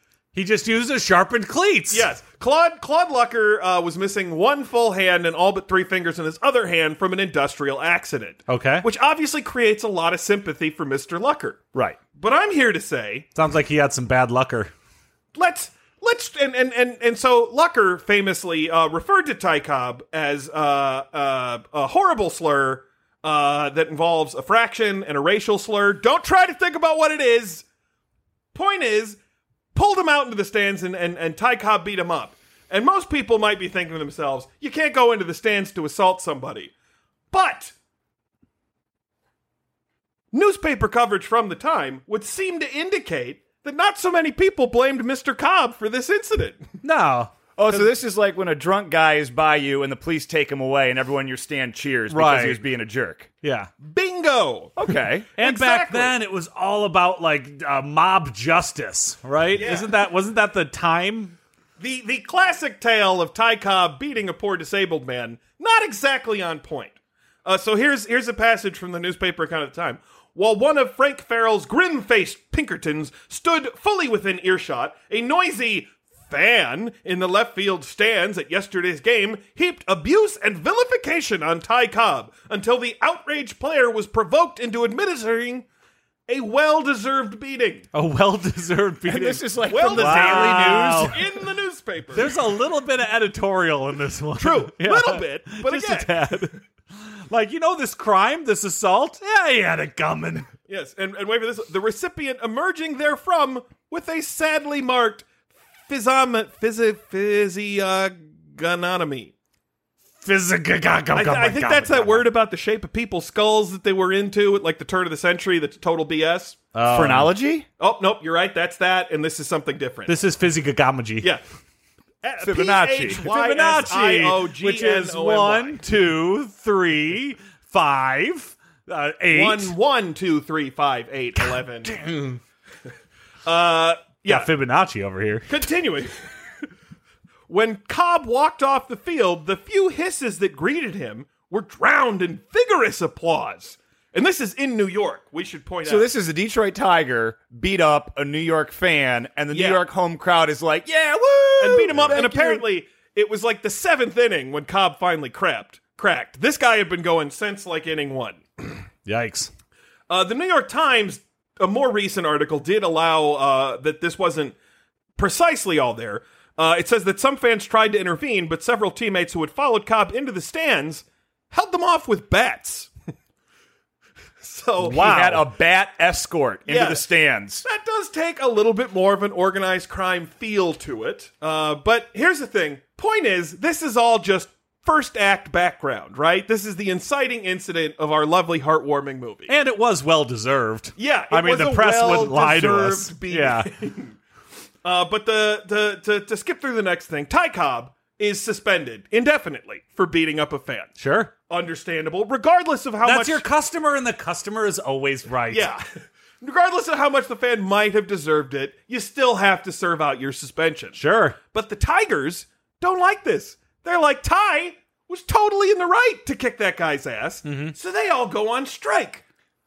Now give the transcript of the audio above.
He just used his sharpened cleats. Yes, Claude Claude Lucker uh, was missing one full hand and all but three fingers in his other hand from an industrial accident. Okay. which obviously creates a lot of sympathy for Mister Lucker. Right. But I'm here to say, Sounds like he had some bad lucker. let's let's and and and, and so Lucker famously uh, referred to Ty Cobb as uh, uh, a horrible slur uh, that involves a fraction and a racial slur. Don't try to think about what it is. Point is, pulled him out into the stands and and, and Ty Cobb beat him up. And most people might be thinking to themselves, you can't go into the stands to assault somebody. But Newspaper coverage from the time would seem to indicate that not so many people blamed Mr. Cobb for this incident. No. Oh, so this is like when a drunk guy is by you and the police take him away and everyone in your stand cheers because Right. he was being a jerk. Yeah. Bingo! Okay. And back Exactly. then, it was all about like uh, mob justice, right? Yeah. Isn't that wasn't that the time? The the classic tale of Ty Cobb beating a poor disabled man, not exactly on point. Uh, so here's here's a passage from the newspaper account at the time. While one of Frank Farrell's grim-faced Pinkertons stood fully within earshot, a noisy fan in the left field stands at yesterday's game heaped abuse and vilification on Ty Cobb until the outraged player was provoked into administering a well-deserved beating A well-deserved beating. And this is like Well, from the this- Wow. Daily News. in the newspaper. There's a little bit of editorial in this one. True. Little bit, but Just again. a tad. Like you know, this crime, this assault. Yeah, he had it coming. yes, and, and wait for this. The recipient emerging therefrom with a sadly marked physom physi- physiognomy. Physical. I, I think that's that word about the shape of people's skulls that they were into at like the turn of the century. That's total BS. Phrenology? Oh nope, you're right. That's that, and this is something different. This is physiognomy. yeah. Uh, Fibonacci. Fibonacci, which is one, two, three, five, uh, eight. One, one, two, three, five, eight, eleven. Uh, yeah, yeah. Fibonacci over here. Continuing. when Cobb walked off the field, the few hisses that greeted him were drowned in vigorous applause. And this is in New York. We should point So out. this is a Detroit Tiger beat up a New York fan, and the Yeah. New York home crowd is like, "Yeah, woo!" and beat him up. And Thank you." apparently, it was like the seventh inning when Cobb finally crapped, cracked. This guy had been going since like inning one. Yikes. Uh, the New York Times, a more recent article, did allow uh, that this wasn't precisely all there. Uh, it says that some fans tried to intervene, but several teammates who had followed Cobb into the stands held them off with bats. so he had a bat escort into Yeah. the stands. that does take a little bit more of an organized crime feel to it. Uh, but here's the thing point is, this is all just first act background, right? This is the inciting incident of our lovely, heartwarming movie. And it was well deserved. Yeah, it I mean was the a press wouldn't lie to us. well-deserved beating. Yeah, Uh, but the, the to, to skip through the next thing, Ty Cobb is suspended indefinitely for beating up a fan. sure. Understandable, regardless of how That's much your customer, and the customer is always right. yeah. Regardless of how much the fan might have deserved it, you still have to serve out your suspension. sure. But the Tigers don't like this. They're like, Ty was totally in the right to kick that guy's ass. Mm-hmm. So they all go on strike.